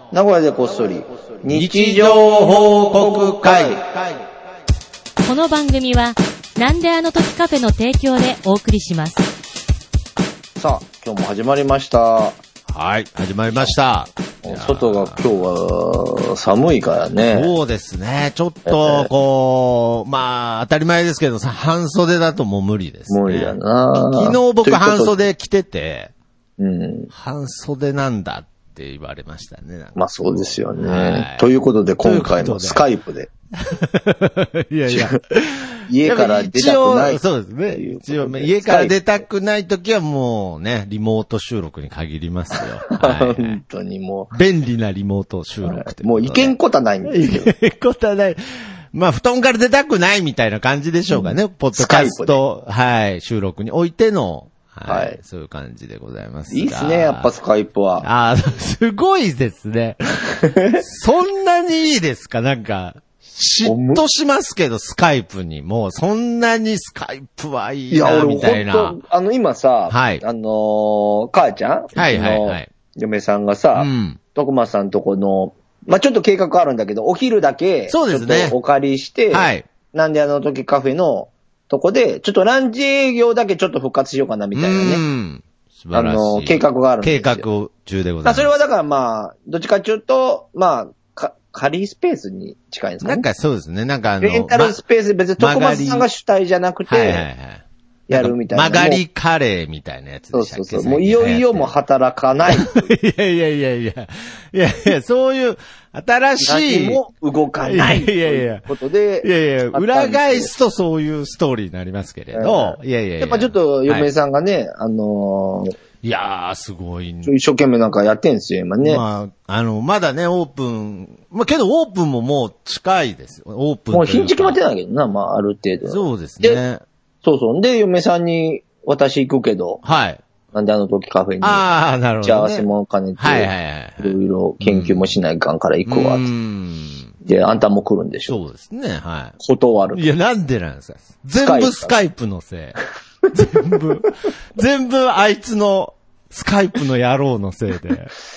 名古屋でこっそり、日常報告会。この番組は、なんであの時カフェの提供でお送りします。さあ、今日も始まりました。はい、始まりました。外が今日は寒いからね。そうですね。ちょっと、こう、まあ、当たり前ですけどさ、半袖だともう無理です、ね。無理だな昨日僕半。ということで袖着てて、うん。半袖なんだって言われましたね。なんかまあそうですよはねい。ということで今回といもうことでスカイプで。 いやいや。 家から出たくない。一応そうですといね。うこと一で応、家から出たスくないときはもうね、リモート収録に限りますよ。 カイプはい 本当にも便利なリモート収録ってことう、でもういけんことはないんですけ ど。ってことはない。まあ、布団から出たくないみたいな感じでしょうかね。ポッドキャスト、はい、収録においての、ははい、いそういう感じでございますが。いいっすね、やっぱスカイプは。ああ、すごいです ね。そんなにいいですかなんか、嫉妬しますけど、スカイプに。もう、そんなにスカイプはいいいや、な、俺みたいな本。当あの、今さ、はいあのー母ちゃんはいはいはいうちの嫁さんがさ、うん。徳間さんとこの、まあ、ちょっと計画あるんだけど、お昼だけ、そうですねちょっとお借りして、はい。なんであの時カフェのとこで、ちょっとランチ営業だけちょっと復活しようかな、みたいなうね。ん。素あ晴らしい。の、計画があるんです計よ。画中でござまいまあ、す。それはだからまあ、どっちかっていうと、まあ、か、仮スペースに近いんですかなね。んかそうですね。なんかあの、レンタルスペースで別にま徳松さんが主体じゃなくはいはいはて、い。やるみたいな。曲がりカレーみたいなやつそでうしたっそけうそう。もういよいよもう働かない。 いやいやいやいや。いやいや、そういう、新しい。何も動かない。いやいやいやということで。いやいや、あったんです裏返すとそういうストーリーになりますけれど、いやいやいや。やっぱちょっと嫁はいさんがね、あのーいやー、すごいねちょ一生懸命なんかやってんすよ、今ね。まあ、あの、まだね、オープン、まあけどオープンももう近いですよ。オープンもう日にち決まっていないけどな、まあある程度。うそか。うそうですね。そう。で、嫁さんに、私行くけど、はい。なんであの時カフェに、打ああ、なるほち合ど、わね。せも兼ねて、はいはいはい。いろいろ研究もしないかんから行くわうっーて。ん。で、あんたも来るんでしょ。そうですね、はい。断る。いや、なんでなんですか全カイプ部スカイプのせい。全部、全部あいつのスカイプの野郎のせいで。